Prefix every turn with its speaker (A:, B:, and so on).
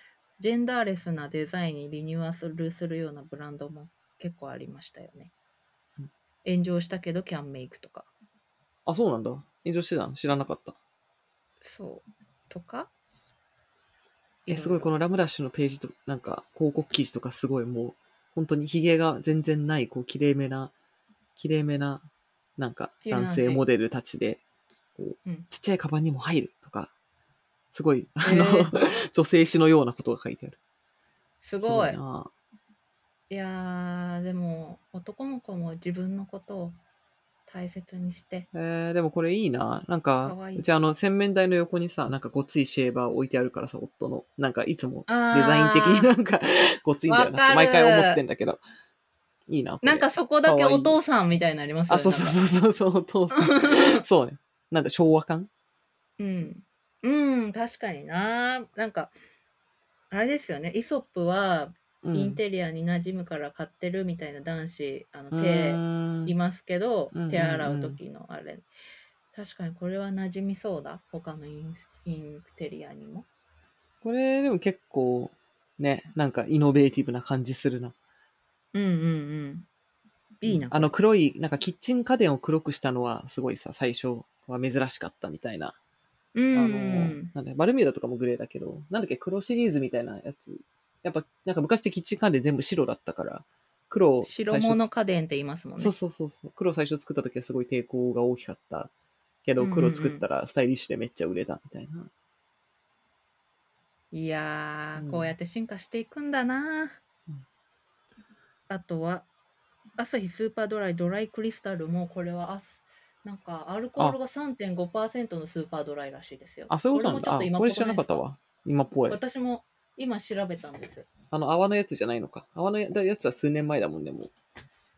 A: ジェンダーレスなデザインにリニューアルするようなブランドも結構ありましたよね
B: うん。
A: 炎上したけどキャンメイクとか。
B: あ、そうなんだ。炎上してたの知らなかった。
A: そう。とか
B: え、すごい、このラムダッシュのページと、なんか、広告記事とかすごいもう、本当にヒゲが全然ない、こう、綺麗めな、綺麗めな、なんか、
A: 綺麗な
B: 男性モデルたちで、こう
A: うん、
B: ちっちゃいカバンにも入るとか、すごい、あ
A: え
B: の、
A: ー
B: 女性誌のようなことが書いてある。
A: す
B: す
A: ごい。
B: ない
A: やー、でも男の子も自分のことを大切にして。
B: えー、でもこれいいな。なんか
A: かわいいう
B: ちあの、洗面台の横にさ、なんかごついシェーバー置いてあるからさ、夫の。なんかいつも
A: デ
B: デザイン的になんかごついんだよなって毎回思ってんだけど。いいな。これ
A: なんかそこだけ
B: かわいい
A: お父さんみたいになりますよ
B: あ、
A: ね。
B: そうそうそうそうそう、お父さ ん。そうね。なんだ、昭和感
A: う。うん。うん、確かにな。なんか、あれですよね。イソップは
B: うん
A: インテリアに馴染むから買ってるみたいな男子、あ
B: う
A: の手
B: ーん
A: いますけど
B: うんうんうん、
A: 手洗う時のあれ。確かにこれは馴染みそうだ。他のインインテリアにも。
B: これ、でも結構、ね、なんかイノベーティブな感じするな。
A: うんうんうん。いいな。
B: あの黒い、なんかキッチン家電を黒くしたのは、すごいさ、最初は珍しかったみたいな。
A: う
B: あ
A: んう
B: の
A: ん、
B: なんだバルミューダとかもグレーだけど、なんだっけ、黒シリーズみたいなやつ。やっぱ、なんか昔ってキッチン家電全部白だったから、黒を最初
A: 白物家電って言いますもんね。
B: そうそうそうそう。黒最初作った時はすごい抵抗が大きかったけ
A: う
B: ど、
A: んうんうん
B: 黒作ったらスタイリッシュでめっちゃ売れたみたいな。
A: いやー、
B: うん
A: こうやって進化していくんだな、
B: うん
A: あとは、朝日スーパードライドライクリスタルも、これはあす、なんかアルコールが3.5%のスーパードライらしいですよ。
B: あ、そういうことな
A: れも
B: ん
A: ちょっと
B: だ。あ、
A: 今
B: これ
A: ぽ
B: 知
A: く
B: ら
A: い
B: な
A: で
B: か
A: す
B: ったわ。今っぽい。
A: 私も今調べたんです。
B: あの、泡のやつじゃないのか。泡のややつは数年前だもんね、もう。